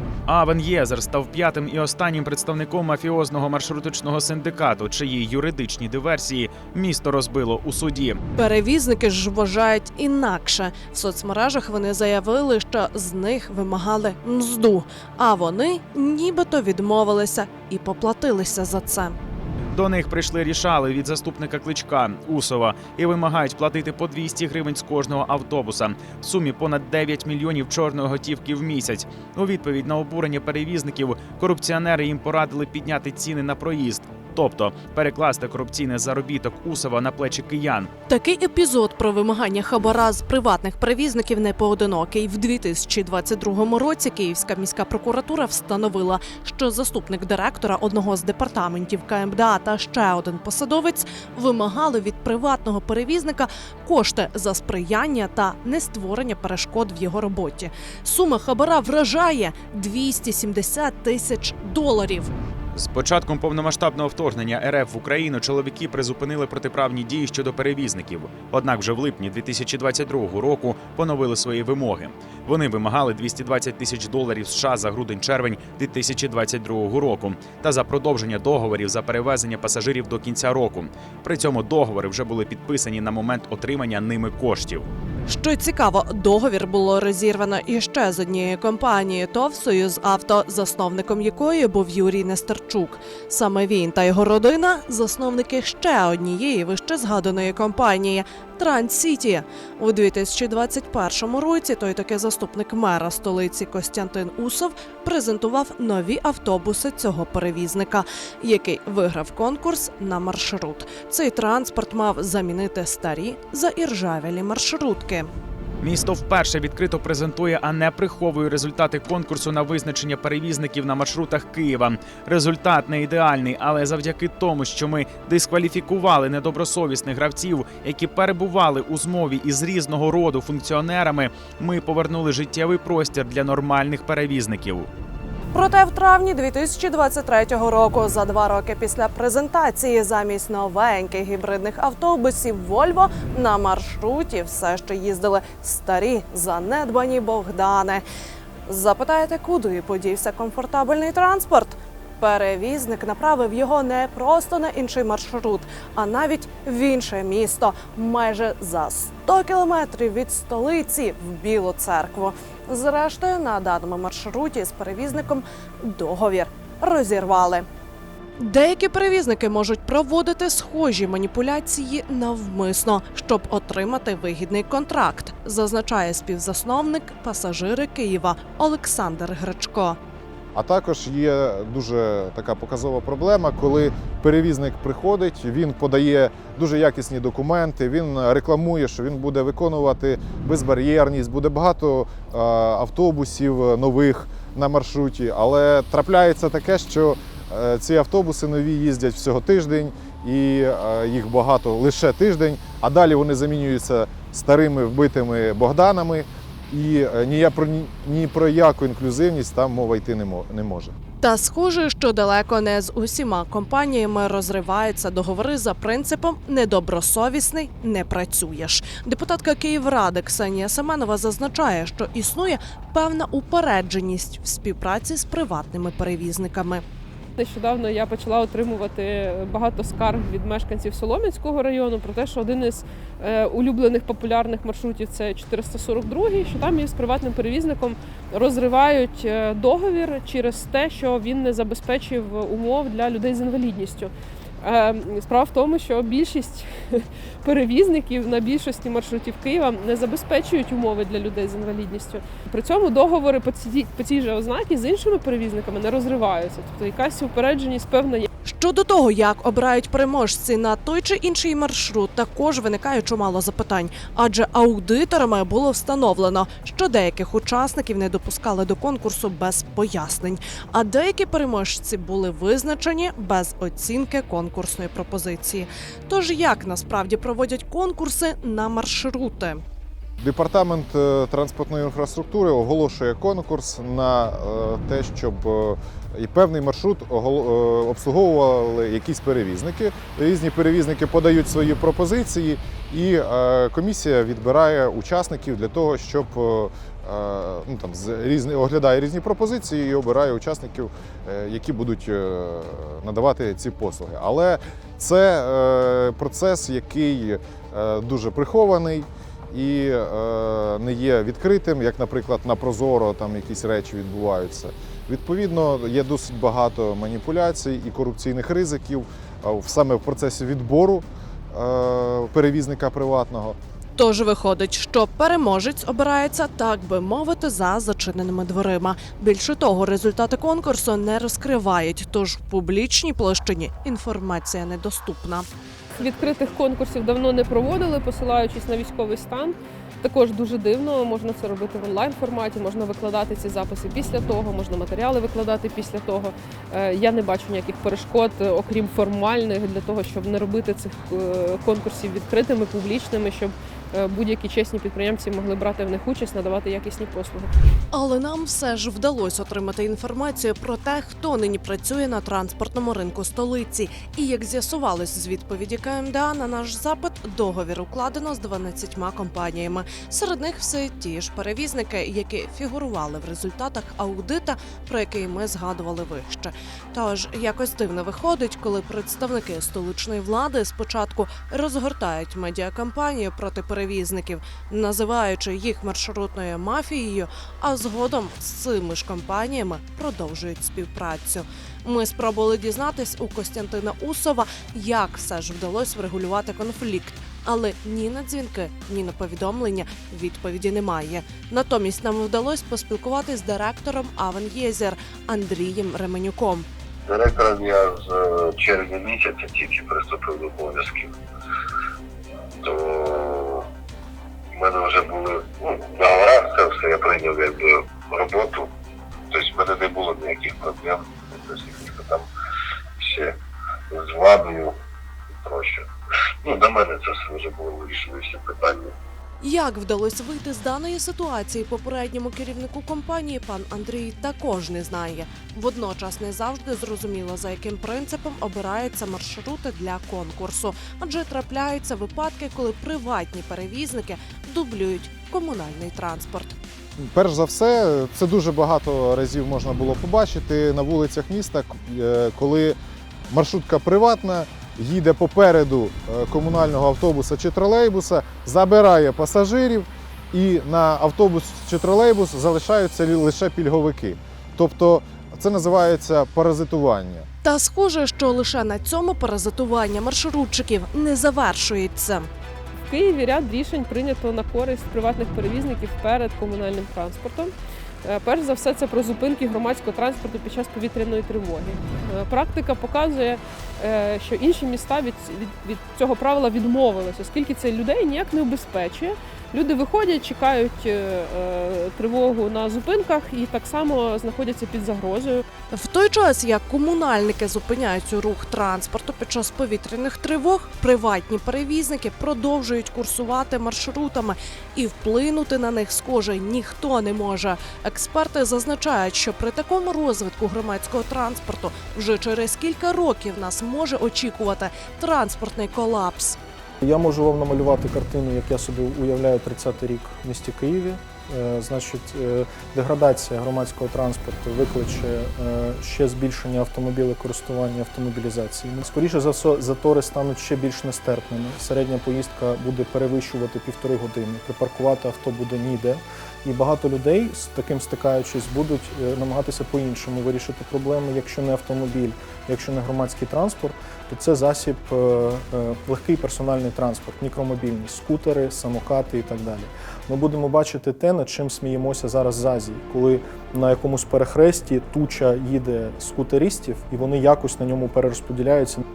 Авен Єзер став п'ятим і останнім представником мафіозного маршрутичного синдикату, чиї юридичні диверсії місто розбило у суді. Перевізники ж вважають інакше. В соцмережах вони заявили, що з них вимагали мзду, а вони нібито відмовилися і поплатилися за це. До них прийшли рішали від заступника кличка Усова і вимагають платити по 200 гривень з кожного автобуса. В сумі понад 9 мільйонів чорної готівки в місяць. У відповідь на обурення перевізників корупціонери їм порадили підняти ціни на проїзд, тобто перекласти корупційний заробіток Усова на плечі киян. Такий епізод про вимагання хабара з приватних перевізників не поодинокий. В 2022 році Київська міська прокуратура встановила, що заступник директора одного з департаментів КМДА та ще один посадовець вимагали від приватного перевізника кошти за сприяння та нестворення перешкод в його роботі. Сума хабара вражає 270 тисяч доларів. З початком повномасштабного вторгнення РФ в Україну чоловіки призупинили протиправні дії щодо перевізників. Однак вже в липні 2022 року поновили свої вимоги. Вони вимагали 220 тисяч доларів США за грудень-червень 2022 року та за продовження договорів за перевезення пасажирів до кінця року. При цьому договори вже були підписані на момент отримання ними коштів. Що цікаво, договір було розірвано іще з однією компанією ТОВ «Союз Авто», засновником якої був Юрій Нестерчук. Саме він та його родина засновники ще однієї вище згаданої компанії Транссіті. У 2021 році той таки заступник мера столиці Костянтин Усов презентував нові автобуси цього перевізника, який виграв конкурс на маршрут. Цей транспорт мав замінити старі заіржавілі маршрутки. Місто вперше відкрито презентує, а не приховує результати конкурсу на визначення перевізників на маршрутах Києва. Результат не ідеальний, але завдяки тому, що ми дискваліфікували недобросовісних гравців, які перебували у змові із різного роду функціонерами, ми повернули життєвий простір для нормальних перевізників. Проте в травні 2023 року, за два роки після презентації, замість новеньких гібридних автобусів Вольво на маршруті все ще їздили старі занедбані Богдани. Запитаєте, куди подівся комфортабельний транспорт? Перевізник направив його не просто на інший маршрут, а навіть в інше місто, майже за 100 кілометрів від столиці в Білу церкву. Зрештою, на даному маршруті з перевізником договір розірвали. Деякі перевізники можуть проводити схожі маніпуляції навмисно, щоб отримати вигідний контракт, зазначає співзасновник пасажири Києва Олександр Гречко. А також є дуже така показова проблема, коли перевізник приходить, він подає дуже якісні документи, він рекламує, що він буде виконувати безбар'єрність, буде багато автобусів нових на маршруті. Але трапляється таке, що е, ці автобуси нові їздять всього тиждень, і е, їх багато лише тиждень, а далі вони замінюються старими вбитими Богданами. І е, ні, я про ні, про яку інклюзивність там мова йти не може. Та схоже, що далеко не з усіма компаніями розриваються договори за принципом недобросовісний не працюєш. Депутатка Київради Ксенія Семенова зазначає, що існує певна упередженість в співпраці з приватними перевізниками. Нещодавно я почала отримувати багато скарг від мешканців Солом'янського району про те, що один із е, улюблених популярних маршрутів це 442, що там із приватним перевізником розривають е, договір через те, що він не забезпечив умов для людей з інвалідністю. Е, Справа в тому, що більшість перевізників на більшості маршрутів Києва не забезпечують умови для людей з інвалідністю. При цьому договори по цій, по цій же ознакі з іншими перевізниками не розриваються. Тобто якась упередженість певна є. Щодо того, як обирають переможці на той чи інший маршрут, також виникає чимало запитань, адже аудиторами було встановлено, що деяких учасників не допускали до конкурсу без пояснень, а деякі переможці були визначені без оцінки конкурсної пропозиції. Тож як насправді проводять конкурси на маршрути? Департамент е, транспортної інфраструктури оголошує конкурс на е, те, щоб е, і певний маршрут обслуговували якісь перевізники. Різні перевізники подають свої пропозиції, і комісія відбирає учасників для того, щоб ну, там, різні, оглядає різні пропозиції і обирає учасників, які будуть надавати ці послуги. Але це процес, який дуже прихований і е, не є відкритим, як, наприклад, на Прозоро там якісь речі відбуваються. Відповідно, є досить багато маніпуляцій і корупційних ризиків саме в процесі відбору е, перевізника приватного. Тож виходить, що переможець обирається, так би мовити, за зачиненими дверима. Більше того, результати конкурсу не розкривають, тож в публічній площині інформація недоступна. Відкритих конкурсів давно не проводили, посилаючись на військовий стан. Також дуже дивно, можна це робити в онлайн форматі, можна викладати ці записи після того, можна матеріали викладати після того. Е, Я не бачу ніяких перешкод, е, окрім формальних, для того, щоб не робити цих е, конкурсів відкритими, публічними, щоб будь-які чесні підприємці могли брати в них участь, надавати якісні послуги. Але нам все ж вдалося отримати інформацію про те, хто нині працює на транспортному ринку столиці. І як з'ясувалось з відповіді КМДА на наш запит, договір укладено з 12 компаніями. Серед них все ті ж перевізники, які фігурували в результатах аудита, про який ми згадували вище. Тож якось дивно виходить, коли представники столичної влади спочатку розгортають медіакампанію проти перевізників, називаючи їх маршрутною мафією, а згодом з цими ж компаніями продовжують співпрацю. Ми спробували дізнатись у Костянтина Усова, як все ж вдалося врегулювати конфлікт. Але ні на дзвінки, ні на повідомлення відповіді немає. Натомість нам вдалося поспілкуватись з директором Авенєзер Андрієм Ременюком. Директором я з е, червня місяця тільки приступив до обов'язків. То в мене вже були ну, договори, це все я прийняв якби роботу. Тобто в мене не було ніяких проблем. Тобто там ще з владою і проще. Ну, до мене це все вже було вирішено всі питання. Як вдалося вийти з даної ситуації попередньому керівнику компанії, пан Андрій також не знає. Водночас не завжди зрозуміло, за яким принципом обираються маршрути для конкурсу, адже трапляються випадки, коли приватні перевізники дублюють комунальний транспорт. Перш за все, це дуже багато разів можна було побачити на вулицях міста, е, коли маршрутка приватна їде попереду е, комунального автобуса чи тролейбуса, забирає пасажирів, і на автобус чи тролейбус залишаються лише пільговики. Тобто це називається паразитування. Та схоже, що лише на цьому паразитування маршрутчиків не завершується. В Києві ряд рішень прийнято на користь приватних перевізників перед комунальним транспортом. Е, Перш за все, це про зупинки громадського транспорту під час повітряної тривоги. Е, Практика показує, е, що інші міста від, від, від цього правила відмовилися, оскільки це людей ніяк не обезпечує. Люди виходять, чекають тривогу на зупинках і так само знаходяться під загрозою. В той час, як комунальники зупиняють рух транспорту під час повітряних тривог, приватні перевізники продовжують курсувати маршрутами і вплинути на них схоже ніхто не може. Експерти зазначають, що при такому розвитку громадського транспорту вже через кілька років нас може очікувати транспортний колапс. Я можу вам намалювати картину, як я собі уявляю 30-й рік в місті Києві. Е, Значить, е, деградація громадського транспорту викличе е, ще збільшення автомобілekористування, автомобілізації. Ну, Скоріше за все, затори стануть ще більш нестерпними. Середня поїздка буде перевищувати півтори години. Припаркувати авто буде ніде. І багато людей з таким стикаючись будуть е, намагатися по-іншому вирішити проблеми, якщо не автомобіль, якщо не громадський транспорт, то це засіб е, е, легкий персональний транспорт, мікромобільність, скутери, самокати і так далі. Ми будемо бачити те, над чим сміємося зараз з Азії, коли на якомусь перехресті туча їде скутеристів, і вони якось на ньому перерозподіляються.